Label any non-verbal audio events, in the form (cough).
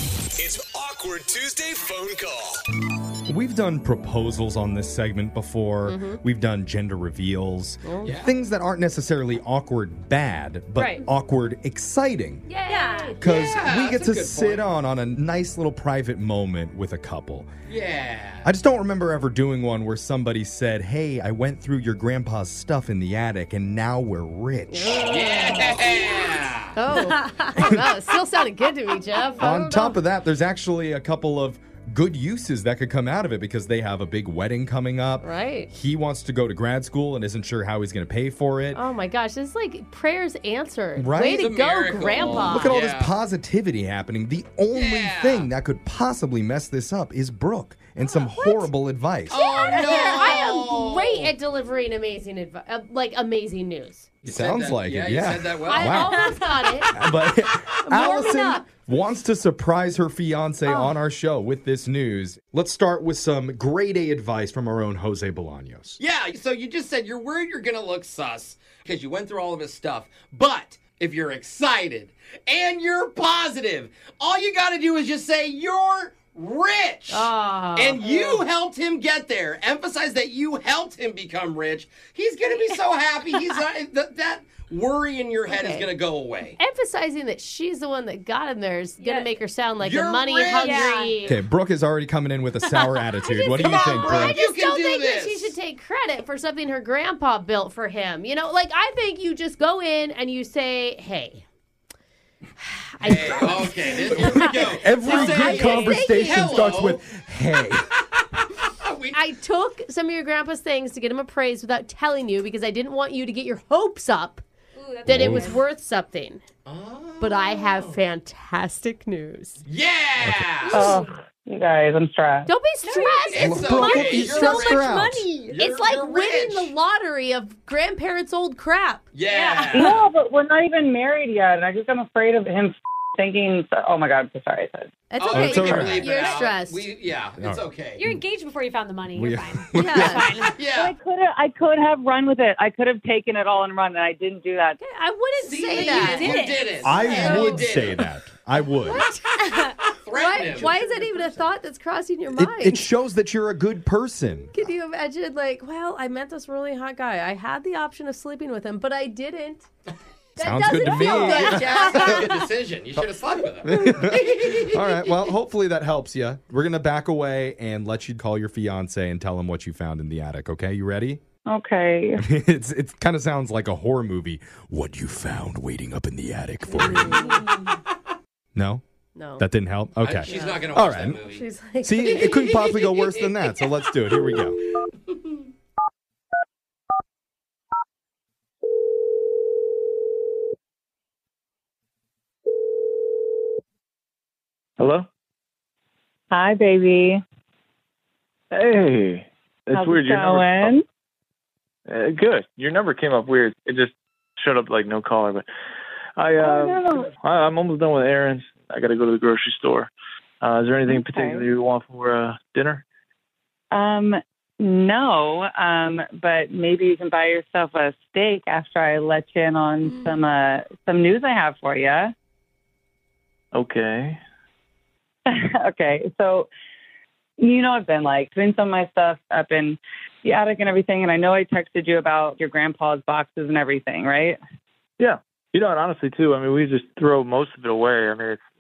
It's awkward Tuesday phone call. We've done proposals on this segment before. Mm-hmm. We've done gender reveals. Oh. Yeah. Things that aren't necessarily awkward bad, but Right. awkward exciting. Yeah. Because Yeah, we get that's a to good sit point. on on a nice little private moment with a couple. Yeah. I just don't remember ever doing one where somebody said, "Hey, I went through your grandpa's stuff in the attic, and now we're rich." Yeah. (laughs) Oh, I don't know. It still sounded good to me, Jeff. Oh, I (laughs) On don't top know. of that, there's actually a couple of good uses that could come out of it because they have a big wedding coming up. Right. He wants to go to grad school and isn't sure how he's going to pay for it. Oh my gosh, this is like prayers answered. Right? Way to It's a go, miracle. Grandpa. Look at all Yeah. this positivity happening. The only thing that could possibly mess this up is Brooke (gasps) and some horrible advice. Oh no. I am great at delivering amazing advice, uh, like amazing news. It said sounds that- like yeah, it. you Yeah. said that well. I Wow. almost got it. (laughs) (laughs) (laughs) but Allison up. wants to surprise her fiance Oh. on our show with this news. Let's start with some grade A advice from our own Jose Bolaños. Yeah, so you just said you're worried you're gonna look sus because you went through all of his stuff. But if you're excited and you're positive, all you gotta do is just say you're rich. And you helped him get there. Emphasize that you helped him become rich. He's gonna be so happy. (laughs) He's not, th- that worry in your head is Okay. gonna go away. Emphasizing that she's the one that got him there is going to Yeah. make her sound like You're a money rich. hungry. Okay, Brooke is already coming in with (laughs) a sour attitude. What do you Come think, on, I Brooke? Brooke. You just can don't do think this. that she should take credit for something her grandpa built for him. You know, like I think you just go in and you say, "Hey, Hey, okay, this- here we (laughs) go. Every Just say, good "Hey, conversation hello." starts with (laughs) hey. I took some of your grandpa's things to get him appraised without telling you because I didn't want you to get your hopes up that it was nice. worth something. Oh. But I have fantastic news. Yeah. Oh, you guys, I'm stressed. Don't be stressed. It's it's so money. good. It's You're so a much sprout. money. You're- it's like you're winning the lottery of grandparents' old crap. Yeah. No, but we're not even married yet, and I just am afraid of him thinking. Oh my god, I'm so sorry. I said. That's okay. it's we can all right. leave it You're out. stressed. We, yeah, it's All okay. You're engaged before you found the money. You're fine. (laughs) Yeah. But I could have. I could have run with it. I could have taken it all and run, and I didn't do that. I wouldn't say you that. did it. You did it. I Yeah. would You did say it. that. I would. (laughs) Why, why is that even a thought that's crossing your It, mind? it shows that you're a good person. (laughs) Can you imagine? Like, well, I met this really hot guy. I had the option of sleeping with him, but I didn't. That Sounds good doesn't to me. feel (laughs) Yeah, good. Jack, that's a good decision. You should have slept with him. All (laughs) right. Well, hopefully that helps you. We're going to back away and let you call your fiance and tell him what you found in the attic. Okay. You ready? Okay. (laughs) it's It kind of sounds like a horror movie. What you found waiting up in the attic for you. (laughs) no? No. That didn't help? Okay. I- she's not gonna All watch that right. movie. She's like- See, (laughs) it couldn't possibly go worse than that. So let's do it. Here we go. (laughs) Hello? Hi, baby. Hey. It's How's weird. It Your going? number, uh, good. Your number came up weird. It just showed up like no caller. But I, uh, Oh, no. I, I'm almost done with errands. I got to go to the grocery store. Uh, is there anything in particular you want for uh, dinner? Um, no, um, but maybe you can buy yourself a steak after I let you in on some uh, some news I have for you. Okay. (laughs) okay, so you know I've been like doing some of my stuff up in the attic and everything, and I know I texted you about your grandpa's boxes and everything, right? Yeah. You know, and honestly, too, I mean, we just throw most of it away. I mean, it's